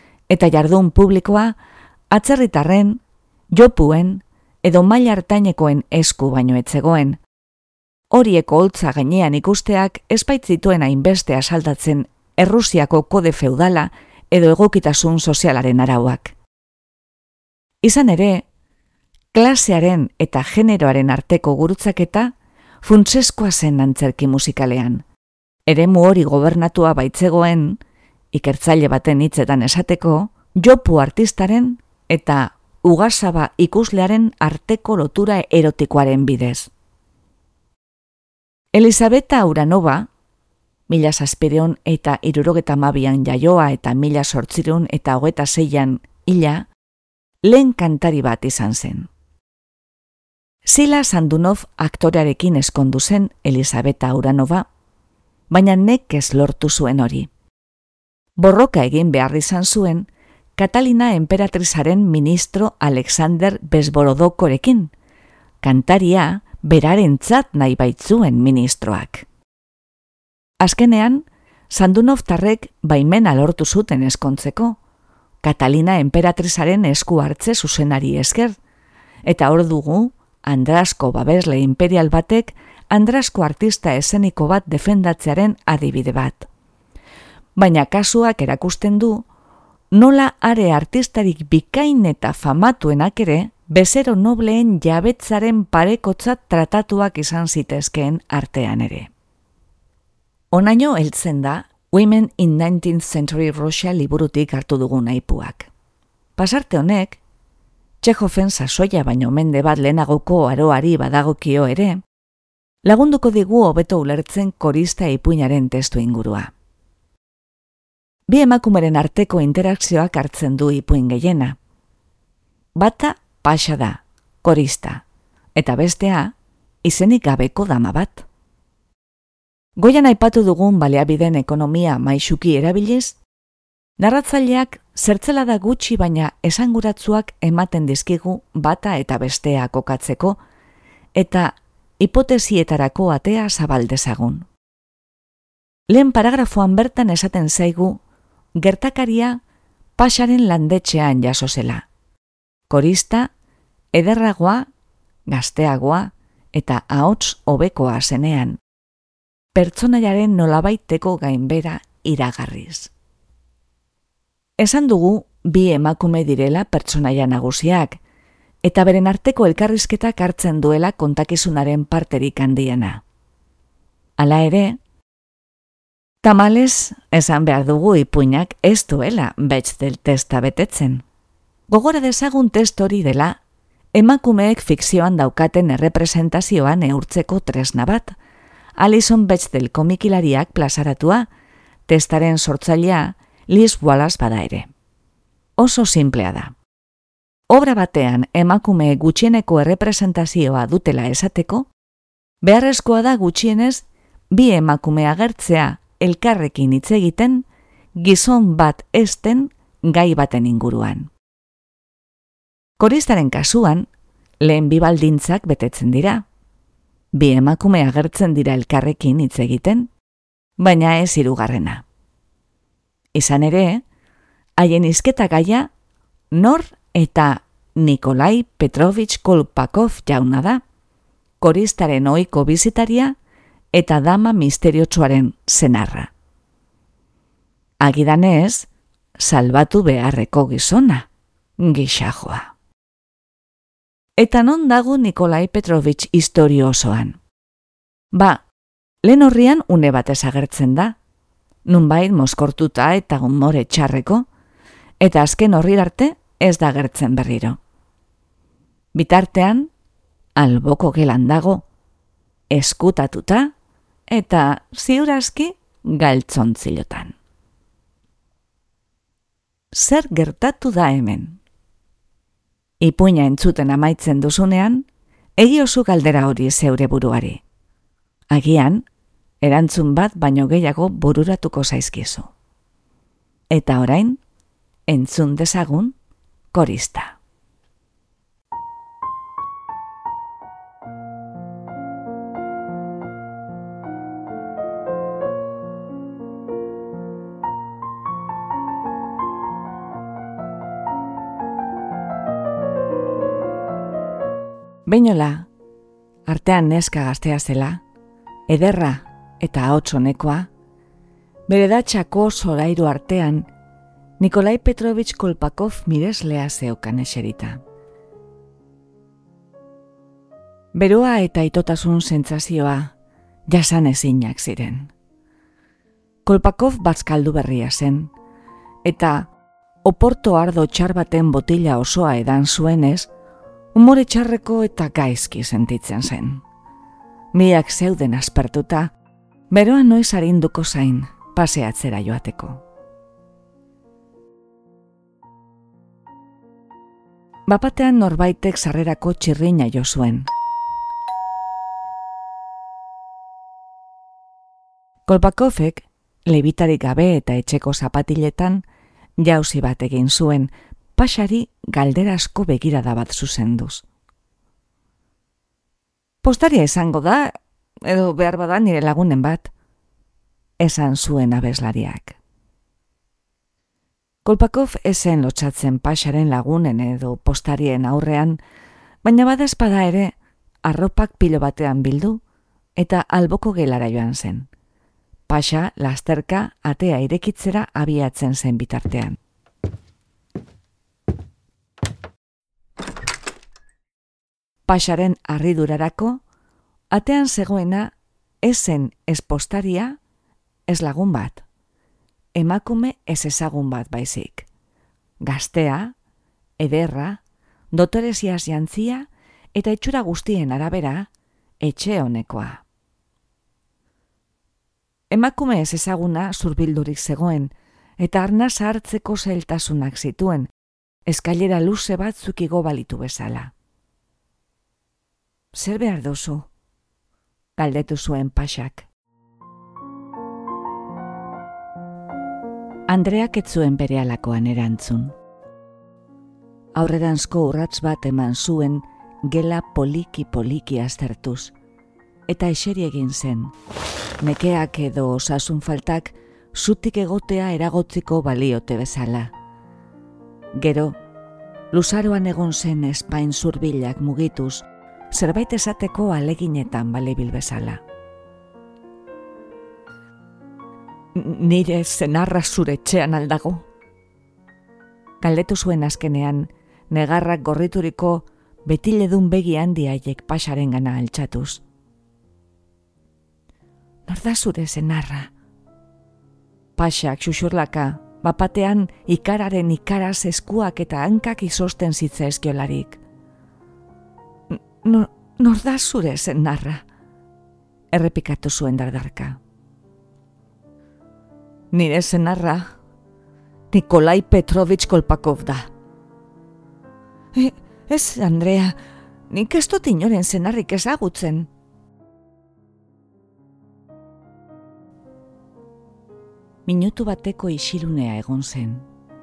eta jardun publikoa atzerritarren, jopuen edo maila hartainekoen esku baino etzegoen. Horieko holtza gainean ikusteak espaitzituen hainbeste asaldatzen Errusiako kode feudala edo egokitasun sozialaren arauak. Izan ere, klasearen eta generoaren arteko gurutzaketa funtseskoa zen antzerki musikalean. Eremu hori gobernatua baitzegoen, ikertzaile baten hitzetan esateko, jopu artistaren eta ugasaba ikuslearen arteko lotura erotikoaren bidez. Elisabeta Uranova, mila saspireon eta irurogeta mabian jaioa eta mila sortzirun eta hogeta zeian ila, lehen kantari bat izan zen. Sila Sandunov aktorearekin eskondu zen Elisabeta Uranova, baina nekez lortu zuen hori. Borroka egin behar izan zuen, Katalina emperatrizaren ministro Alexander Besborodokorekin, kantaria beraren tzat nahi baitzuen ministroak. Azkenean, Sandunov tarrek baimena lortu zuten eskontzeko, Katalina emperatrizaren esku hartze zuzenari esker, eta hor dugu, Andrasko babesle imperial batek Andrasko artista eseniko bat defendatzearen adibide bat. Baina kasuak erakusten du, nola are artistarik bikain eta famatuenak ere, bezero nobleen jabetzaren parekotzat tratatuak izan zitezkeen artean ere. Onaino heltzen da, Women in 19th Century Russia liburutik hartu dugun naipuak. Pasarte honek, Txehofen sasoia baino mende bat lehenagoko aroari badagokio ere, lagunduko digu hobeto ulertzen korista ipuinaren testu ingurua. Bi emakumeren arteko interakzioak hartzen du ipuin gehiena. Bata pasa da, korista, eta bestea, izenik gabeko dama bat. Goian aipatu dugun baleabideen ekonomia maixuki erabiliz, narratzaileak zertzela da gutxi baina esanguratzuak ematen dizkigu bata eta bestea kokatzeko, eta hipotesietarako atea zabaldezagun. Lehen paragrafoan bertan esaten zaigu, gertakaria pasaren landetxean jaso zela. Korista, ederragoa, gazteagoa eta ahots hobekoa zenean pertsonaiaren nolabaiteko gainbera iragarriz. Esan dugu bi emakume direla pertsonaia nagusiak, eta beren arteko elkarrizketak hartzen duela kontakizunaren parterik handiena. Hala ere, tamales esan behar dugu ipuinak ez duela betz del testa betetzen. Gogora dezagun test hori dela, emakumeek fikzioan daukaten errepresentazioan neurtzeko tresna bat, Alison Bechdel komikilariak plazaratua, testaren sortzailea Liz Wallace bada ere. Oso simplea da. Obra batean emakume gutxieneko errepresentazioa dutela esateko, beharrezkoa da gutxienez bi emakume agertzea elkarrekin hitz egiten gizon bat esten gai baten inguruan. Koristaren kasuan, lehen bibaldintzak betetzen dira, bi emakume agertzen dira elkarrekin hitz egiten, baina ez hirugarrena. Izan ere, haien izketa gaia, nor eta Nikolai Petrovich Kolpakov jauna da, koristaren oiko bizitaria eta dama misteriotsuaren zenarra. Agidanez, salbatu beharreko gizona, gixajoa eta non dago Nikolai Petrovich historio osoan. Ba, lehen horrian une bat ezagertzen da, nunbait moskortuta eta gumore txarreko, eta azken horri arte ez da gertzen berriro. Bitartean, alboko gelan dago, eskutatuta eta ziurazki galtzontzilotan. Zer gertatu da hemen? Ipuina entzuten amaitzen duzunean, egi oso galdera hori zeure buruari. Agian, erantzun bat baino gehiago bururatuko zaizkizu. Eta orain, entzun dezagun, korista. Beinola, artean neska gaztea zela, ederra eta hotzonekoa, bere datxako solairu artean, Nikolai Petrovich Kolpakov mireslea zeukan eserita. Beroa eta itotasun sentsazioa jasan ezinak ziren. Kolpakov batzkaldu berria zen, eta oporto ardo txar baten botila osoa edan zuenez, umore txarreko eta gaizki sentitzen zen. Miak zeuden aspertuta, beroa noiz harinduko zain paseatzera joateko. Bapatean norbaitek sarrerako txirrina jo zuen. Kolpakovek, lebitarik gabe eta etxeko zapatiletan, jauzi bat egin zuen, pasari galderasko begirada bat zuzenduz. Postaria esango da, edo behar bada nire lagunen bat, esan zuen abeslariak. Kolpakov esen lotxatzen pasaren lagunen edo postarien aurrean, baina badazpada ere, arropak pilo batean bildu eta alboko gelara joan zen. Pasa, lasterka, atea irekitzera abiatzen zen bitartean. Pasaren arridurarako, atean zegoena esen espostaria ez lagun bat. Emakume ez ezagun bat baizik. Gaztea, ederra, dotoreziaz jantzia eta etxura guztien arabera, etxe honekoa. Emakume ez ezaguna zurbildurik zegoen, eta arna hartzeko zeltasunak zituen, eskailera luze bat zukigo balitu bezala. Zer behar duzu? Galdetu zuen pasak. Andreak ez zuen bere alakoan erantzun. Aurreranzko urratz bat eman zuen gela poliki-poliki aztertuz, eta eseri egin zen, nekeak edo osasun faltak zutik egotea eragotziko baliote bezala. Gero, luzaroan egon zen espain zurbilak mugituz, zerbait esateko aleginetan balebil bezala. Nire zenarra zure txean aldago. Galdetu zuen azkenean, negarrak gorrituriko betiledun begi handiaiek pasaren gana altxatuz nor da zure zenarra? Pasak xuxurlaka, bapatean ikararen ikaraz eskuak eta hankak izosten zitza eskiolarik. Nor, nor da zure zenarra? Errepikatu zuen dardarka. Nire zenarra, Nikolai Petrovich Kolpakov da. E, ez, Andrea, nik ez dut inoren zenarrik ezagutzen. minutu bateko isilunea egon zen.